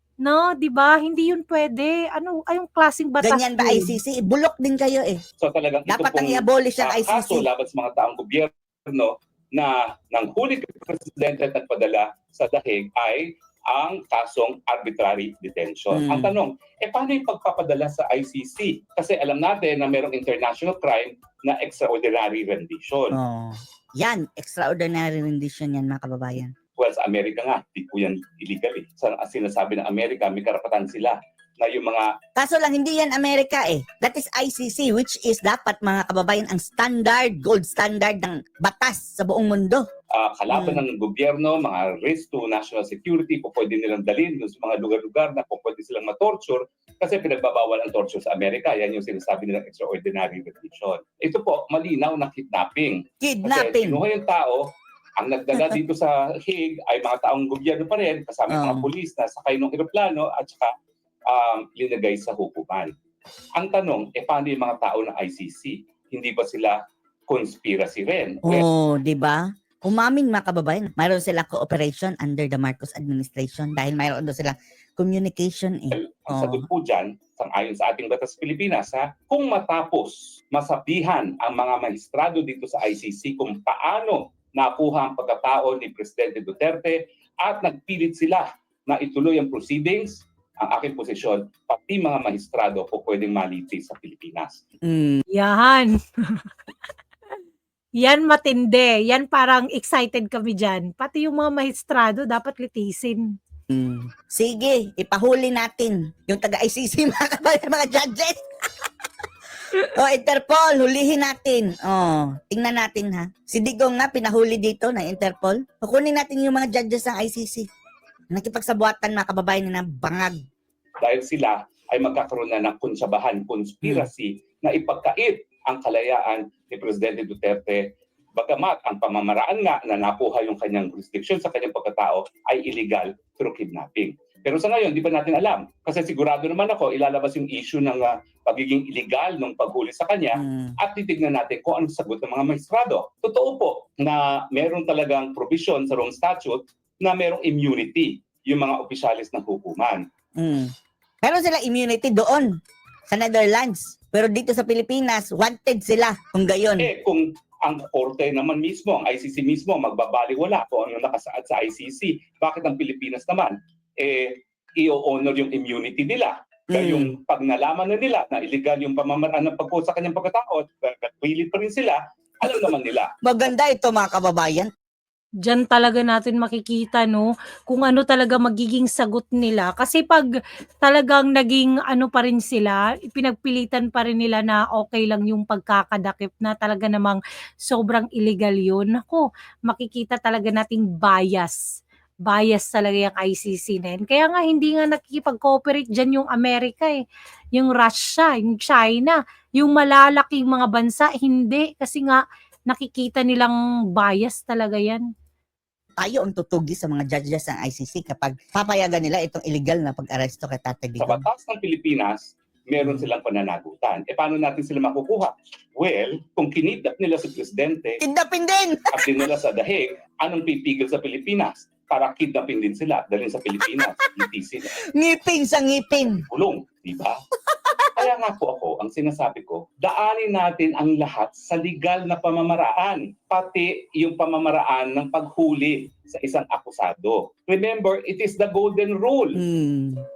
no 'di ba hindi yun pwede ano ayong klaseng batas Ganyan ba yun? ICC? Bulok din kayo eh. So talagang Dapat ang i-abolish ang ICC. kaso laban sa mga taong gobyerno na nang huli kay presidente at nagpadala sa dahig ay ang kasong arbitrary detention. Mm. Ang tanong, eh paano yung pagpapadala sa ICC? Kasi alam natin na merong international crime na extraordinary rendition. Oh. Yan, extraordinary rendition yan mga kababayan. Well, sa Amerika nga, di po yan illegal eh. Sa sinasabi ng Amerika, may karapatan sila na yung mga Kaso lang hindi yan Amerika eh. That is ICC which is dapat mga kababayan ang standard, gold standard ng batas sa buong mundo. ah, kalaban Mm. ng gobyerno, mga risk to national security, po pwede nilang dalhin sa mga lugar-lugar na po pwede silang matorture kasi pinagbabawal ang torture sa Amerika. Yan yung sinasabi nilang extraordinary rendition. Ito po, malinaw na kidnapping. Kasi Kidnapping. kinuha yung tao, ang nagdala dito sa Hague ay mga taong gobyerno pa rin, kasama yung mga Oo. pulis na sakay ng eroplano at saka um, linagay sa hukuman. Ang tanong, eh paano yung mga tao ng ICC? Hindi ba sila conspiracy rin? Well, Oh, di ba? Umamin mga kababayan, mayroon silang cooperation under the Marcos administration dahil mayroon doon silang communication eh. Ang Oo. sagot po dyan, sang-ayon sa ating batas Pilipinas, ha, kung matapos masabihan ang mga maestrado dito sa ICC kung paano nakuha ang pagkatao ni Presidente Duterte at nagpilit sila na ituloy ang proceedings, ang aking posisyon, pati mga mahistrado po pwedeng maliti sa Pilipinas. Mm. Yan. Yan matindi. Yan parang excited kami dyan. Pati yung mga maestrado dapat litisin. Mm. Sige, ipahuli natin yung taga-ICC mga mga judges. o Interpol, hulihin natin. Oh, tingnan natin ha. Si Digong nga pinahuli dito ng Interpol. Kukunin natin yung mga judges ng ICC. Nakipagsabuatan mga kababayan na bangag. Dahil sila ay magkakaroon na ng konsabahan, conspiracy na ipagkait ang kalayaan ni Presidente Duterte Bagamat ang pamamaraan nga na nakuha yung kanyang jurisdiction sa kanyang pagkatao ay illegal through kidnapping. Pero sa ngayon, di ba natin alam? Kasi sigurado naman ako, ilalabas yung issue ng ah, pagiging illegal ng paghuli sa kanya Mm. at titignan natin kung anong sagot ng mga maestrado. Totoo po na meron talagang provision sa wrong statute na merong immunity yung mga opisyalis ng hukuman. Mm. Meron sila immunity doon sa Netherlands. Pero dito sa Pilipinas, wanted sila kung gayon. Eh kung ang korte naman mismo, ang ICC mismo, magbabaliwala kung ano nakasaad sa ICC, bakit ang Pilipinas naman, eh, i-honor yung immunity nila. Kaya Mm. yung pag nalaman na nila na illegal yung pamamaraan ng pagkuha sa kanyang pagkatao, at nagpilit pa rin sila, alam naman nila. Maganda ito mga kababayan. Diyan talaga natin makikita no kung ano talaga magiging sagot nila kasi pag talagang naging ano pa rin sila pinagpilitan pa rin nila na okay lang yung pagkakadakip na talaga namang sobrang illegal yun nako makikita talaga nating bias bias talaga yung ICC na yun. Kaya nga hindi nga nakikipag-cooperate dyan yung Amerika eh. Yung Russia, yung China, yung malalaking mga bansa, hindi. Kasi nga nakikita nilang bias talaga yan. Tayo ang tutugi sa mga judges ng ICC kapag papayagan nila itong illegal na pag-aresto kay Tatay Sa Digong. batas ng Pilipinas, meron silang pananagutan. E paano natin sila makukuha? Well, kung kinidnap nila si Presidente Kidnapin din! at dinala sa dahig, anong pipigil sa Pilipinas? Para kidnapin din sila, dalhin sa Pilipinas, litisin, Ngipin sa ngipin! kulong, di ba? Kaya nga po ako, ang sinasabi ko, daanin natin ang lahat sa legal na pamamaraan, pati yung pamamaraan ng paghuli sa isang akusado. Remember, it is the golden rule. Hmm.